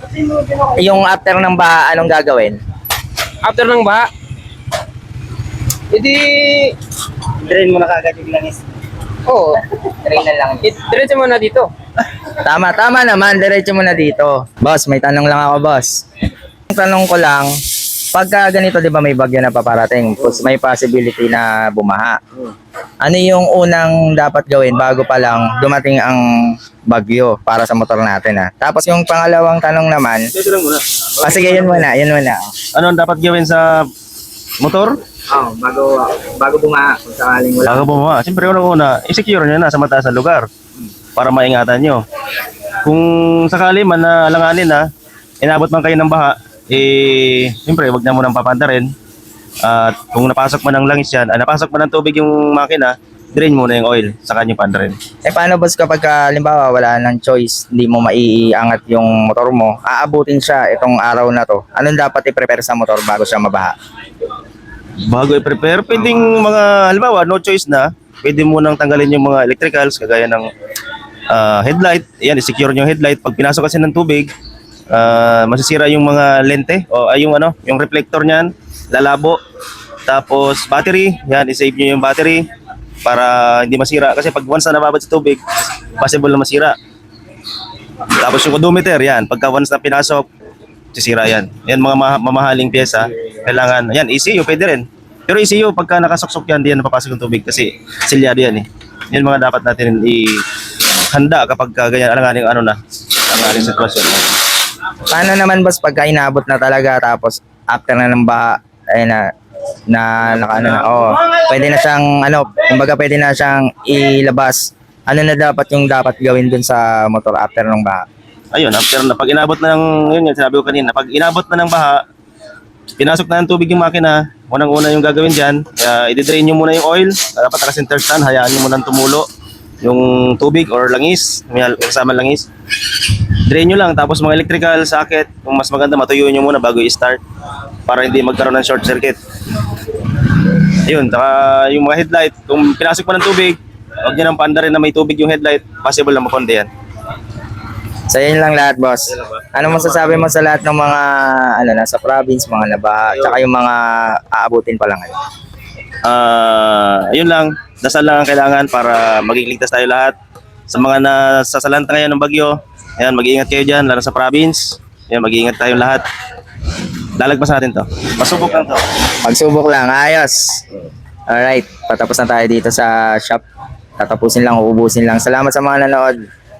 Yung after ng baha, anong gagawin? After ng baha, edi, Drain mo na kagad yung langis. oo, Drain na lang. diretso mo na dito. Tama, tama naman. Diretso mo na dito. Boss, may tanong lang ako, boss. Ang tanong ko lang, pagka ganito, di ba may bagyo na paparating, pos- may possibility na bumaha. Ano yung unang dapat gawin bago pa lang dumating ang bagyo para sa motor natin ha? Tapos yung pangalawang tanong naman, Dito lang muna. ah, sige yun muna, yun muna. Ano ang dapat gawin sa motor? Oh, bago bago bumaha kung sakaling Bago bumaba. Siyempre, unang-una, i-secure nyo na sa mataas na lugar para maingatan nyo. Kung sakali man na alanganin na, inabot man kayo ng baha, eh, siyempre, wag na munang papandarin. At kung napasok man ng langis yan, ah, napasok man ng tubig yung makina, drain muna yung oil, saka nyo pandarin. Eh paano boss kapag ka, halimbawa wala ng choice, hindi mo maiiangat yung motor mo, aabutin siya itong araw na to. Anong dapat i-prepare sa motor bago siya mabaha? Bago i-prepare, pwedeng mga, halimbawa, no choice na, pwede mo nang tanggalin yung mga electricals, kagaya ng ah, headlight. Yan, i-secure yung headlight. Pag pinasok kasi ng tubig, ah, masisira yung mga lente, o ay yung ano, yung reflector niyan, lalabo. Tapos battery, yan, i-save nyo yung battery para hindi masira. Kasi pag once na nababad sa tubig, possible na masira. Tapos yung odometer, yan, pagka once na pinasok, sisira yan. Yan mga ma- mamahaling pyesa. Kailangan, yan, ECU pwede rin. Pero ECU, pagka nakasuksok yan, di yan napapasok ng tubig kasi silyado yan eh. Yan mga dapat natin i-handa kapag ka ganyan, alanganing ano na, alanganing sitwasyon. Paano naman boss pagka inabot na talaga tapos after na ng baha, ay na na naka ano na, oh, pwede na siyang ano, kumbaga pwede na siyang ilabas. Ano na dapat yung dapat gawin dun sa motor after ng baha? Ayun, after na, pag inabot na ng, yun yung sinabi ko kanina, pag inabot na ng baha, pinasok na ng tubig yung makina, unang-una yung gagawin dyan, kaya i-drain nyo muna yung oil, dapat nakasinter stand, hayaan nyo muna tumulo yung tubig or langis, kasama langis. Drain nyo lang, tapos mga electrical socket, kung mas maganda, matuyo nyo muna bago i-start para hindi magkaroon ng short circuit. Ayun, taka yung mga headlight, kung pinasok pa ng tubig, huwag nyo nang paanda rin na may tubig yung headlight, possible na maponde yan. So yun lang lahat boss. Ano masasabi mo sa lahat ng mga ano nasa province, mga nabaha, tsaka yung mga aabutin pa lang ano? Ah, ayun lang. Dasal lang ang kailangan para maging ligtas tayo lahat. Sa mga nasasalanta ngayon ng bagyo, ayan, mag-iingat kayo dyan, lalo sa province. Ayan, mag-iingat tayo lahat. Lalagpas natin to. Pasubok lang to. Pagsubok lang, ayos. Alright, patapos na tayo dito sa shop. Tatapusin lang, uubusin lang. Salamat sa mga nanood.